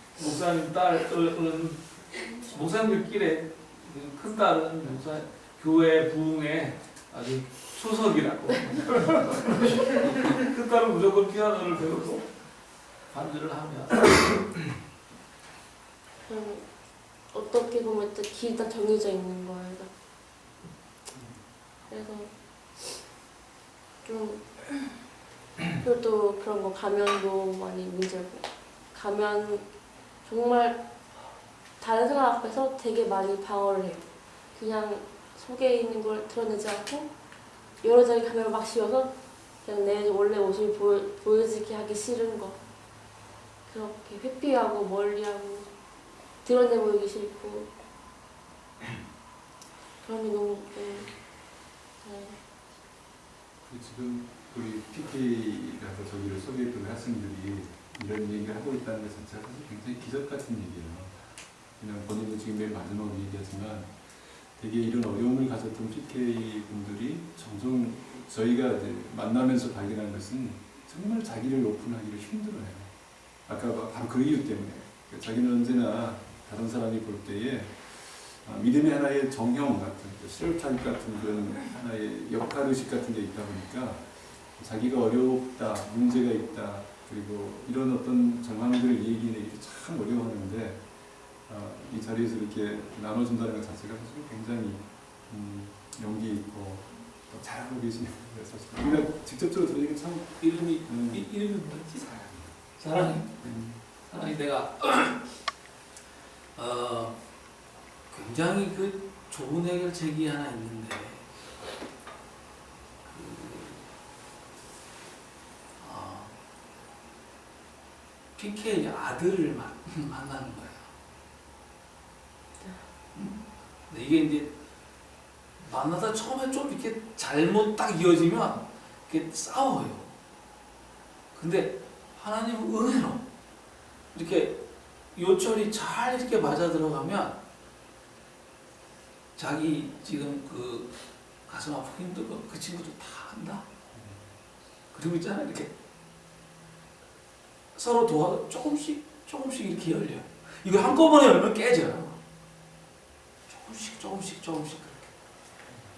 목사님 딸은 목사님들끼리 그큰 딸은 목사 교회 부흥에 아주 초석이라고. 큰 딸은 무조건 피아노를 배우고 반주를 하면 음, 어떻게 보면 또 길이 다 정해져 있는 거예요. 그래서 좀 그리고 그런 거 가면도 많이 문제고 가면 정말 다른 사람 앞에서 되게 많이 방어를 해요. 그냥 속에 있는 걸 드러내지 않고 여러 장의 가면을 막 씌워서 그냥 내 원래 모습을 보여, 보여지게 하기 싫은 거 그렇게 회피하고 멀리하고 드러내 보이기 싫고 그런 게 너무 네. 네. 그 지금 우리 PK라서 저기를 소개했던 학생들이 이런 얘기를 하고 있다는 것 자체가 사실 굉장히 기적 같은 얘기예요. 그냥 본인도 지금 맨 마지막으로 얘기하지만 되게 이런 어려움을 가졌던 PK 분들이 종종 저희가 이제 만나면서 발견한 것은 정말 자기를 오픈하기를 힘들어해요. 아까 바로 그 이유 때문에 자기는 언제나 다른 사람이 볼 때에 아, 믿음의 하나의 정형 같은 스테레오타입 같은 그런 하나의 역할 의식 같은 게 있다 보니까 자기가 어렵다, 문제가 있다, 그리고 이런 어떤 정황들을 얘기내기 참 어려워하는데 아, 이 자리에서 이렇게 나눠준다는 것 자체가 사실 굉장히 음, 용기 있고 또 잘하고 계시는 거예요, 사실. 우리가 직접적으로 들으니까 참 이름이 음, 이, 이름이 뭐였지? 사랑이. 사랑이. 음, 사랑이 내가 어 굉장히 그 좋은 해결책이 하나 있는데 PK 아들을 만, 만나는 거야. 음? 이게 이제 만나다 처음에 좀 이렇게 잘못 딱 이어지면 이렇게 싸워요. 근데 하나님은 은혜로 이렇게 요철이 잘 이렇게 맞아 들어가면 자기 지금 그 가슴 아프고 힘들고 그 친구도 다 안다. 그리고 있잖아 이렇게 서로 도와 조금씩 조금씩 이렇게 열려. 이거 한꺼번에 열면 깨져요. 조금씩 조금씩 조금씩